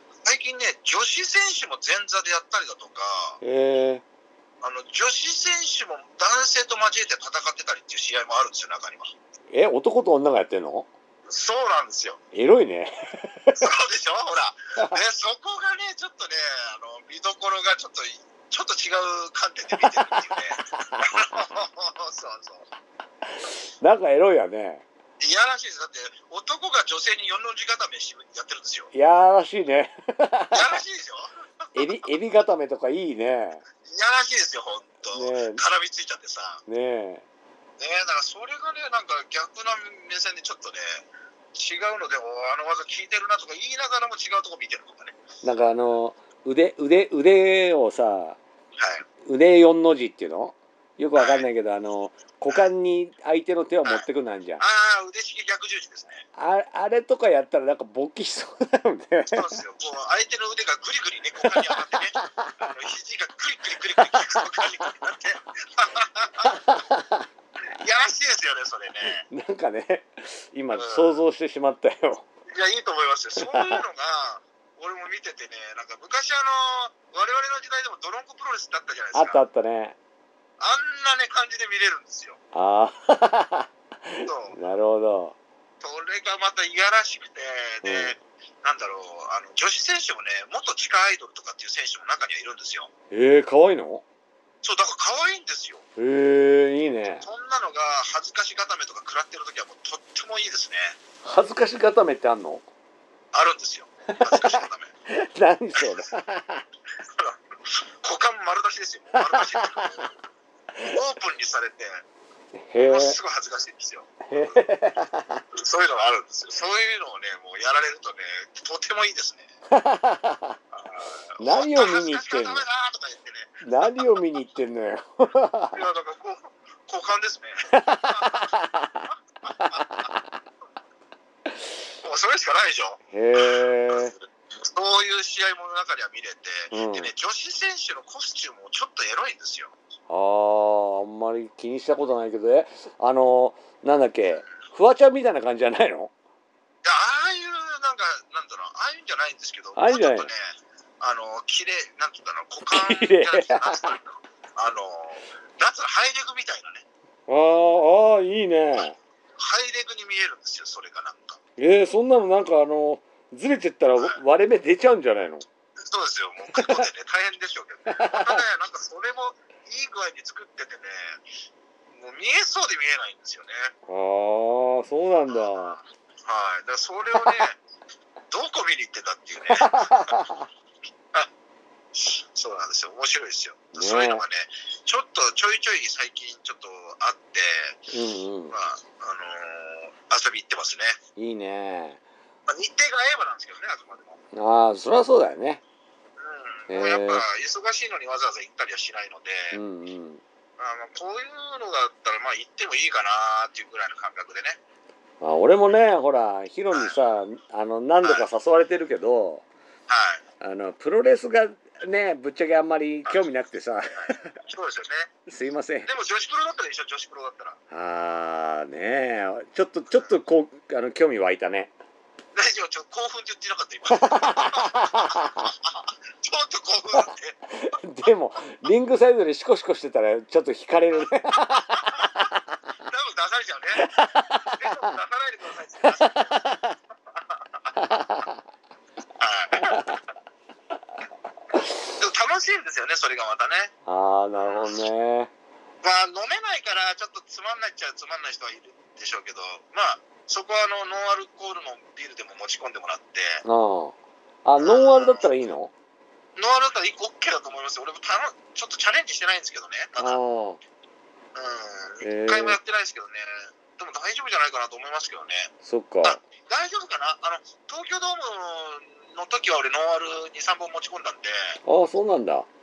最近ね、女子選手も前座でやったりだとか、へえ。あの女子選手も男性と交えて戦ってたりっていう試合もあるんですよ、中には。え、男と女がやってんのそうなんですよ。エロいね。 そうでしょ、ほ ら。で、そこがね、ちょっとね、あの見どころがちょっと、ちょっと違う観点で見てるっていうね。 そうそう。なんかエロいよね。いやらしいです。だって、男が女性に四の字固めしやってるんですよ。いやらしい ね。いやらしいでしょ。エビ、エビ固めとかいいね。いやらしいですよ、ほんと。ね絡みついちゃってさ。え、ねえ。ねえ、だからそれがね、なんか逆な目線でちょっとね、違うので、おあの技効いてるなとか言いながらも違うとこ見てるとかね。なんかあの、腕、腕、腕をさ、はい。腕四の字っていうのよくわかんないけど、あの、股間に相手の手を持ってくなんじゃん。ああ、腕式逆十字ですね。ああれとかやったらなんか勃起しそうだよね。そうですよ。こう、相手の腕がグリグリね、股間に上がってね、あの肘がグリグリグリグリ股間に上がって。い やらしいですよね、それね。なんかね、 今想像してしまったよ。いや、いいと思いますよ。そういうのが、俺も見ててね、なんか昔あの、我々の時代でもドロンコプロレスだったじゃないあっですたか。ああったね。んなね、感じで見れるんですよ。ああ、そう。 なるほど。それがまたいやらしくて、で、うんなんだろう、あの女子選手もね、元地下アイドルとかっていう選手も中にはいるんですよ。ええー、可愛いのそう、だから可愛いんですよ。ええー、いいね。そんなのが恥ずかし固めとか食らってる時はもうとってもいいですね。恥ずかし固めってあんの あるんですよ。恥ずかし固め。 何それ。股間丸出しですよ。丸 出しっていうか。オープンにされて、へもえの。すごい恥ずかしいんですよ。へそういうのがあるんですよ。そういうのをね、もうやられるとね、とてもいいで すね。え何を見に行ってんの本当恥ずかし固めだーとか言ってね。何を見に行ってんのよ。 いや、なんかこう、股間ですね。そうえいう試合もの中では見れて、うんでね、女子選手のコスチュームもちょっとエロいんですよ。あーあんまり気にしたことないけどねあのなんだっけフワちゃんみたいな感じじゃないのでああいう、なんか、なんだろう、ああいうんじゃないんですけど、ああいうんじゃないもうちょっとね、あの、綺麗なんて言うんだろう、 股間綺麗じゃなくてなんつうんだろうあの、なんつうの、ハイレグみたいなね、あーあーいいねハイレグに見えるんですよ、それがなんか。えー、そんなのなんかあのずれてったら割れ目出ちゃうんじゃないのそうですよ、もう過去で ね、大変でしょうけど、ね、ただね、なんかそれもいい具合に作っててね、もう見えそうで見えないんですよね。ああそうなんだはい、だからそれを ね、どこ見に行ってたっていうね、 そうなんですよ、面白いですよ。ねそういうのがね、ちょっとちょいちょい最近ちょっとあって、うんまあ、あのー遊び行ってますね。うんいいねまあ、日程が合えばなんですけどね、あくまでも。ああそりゃそうだよねうん、もうやっぱ忙しいのにわざわざ行ったりはしないので、うんうんまあ、まあこういうのがあったら、まあ行ってもいいかなっていうぐらいの感覚でね。あ俺もねほらヒロにさあの何度か誘われてるけどはい。あのプロレスがねぶっちゃけあんまり興味なくてさそうですよね。すいませんでも女子プロだったら一緒、女子プロだったら。ああねえちょっとちょっとこうあの興味湧いたね 大丈夫、ちょっと興奮って言ってなかった、今。ちょっと興奮って。でもリングサイドでシコシコしてたらちょっと惹かれるね多分出されちゃうね。でも出さないでくださいって言ってます。はい。でも楽しいんですよね、それがまたね。ああなるほどねまあ飲めないからちょっとつまんないっちゃつまんない人はいるでしょうけど、まあそこはあのノンアルコールのビールでも持ち込んでもらって、うんあノンアルだったらいいのノンアルだったら1個 OK だと思いますよ。俺もたのちょっとチャレンジしてないんですけどね、あただ。うん。ーへー一回もやってないですけどね。でも大丈夫じゃないかなと思いますけどね。そっか大丈夫かなあの、東京ドームの時は俺ノンアル2、3本持ち込んだんで、ああそうなんだうん、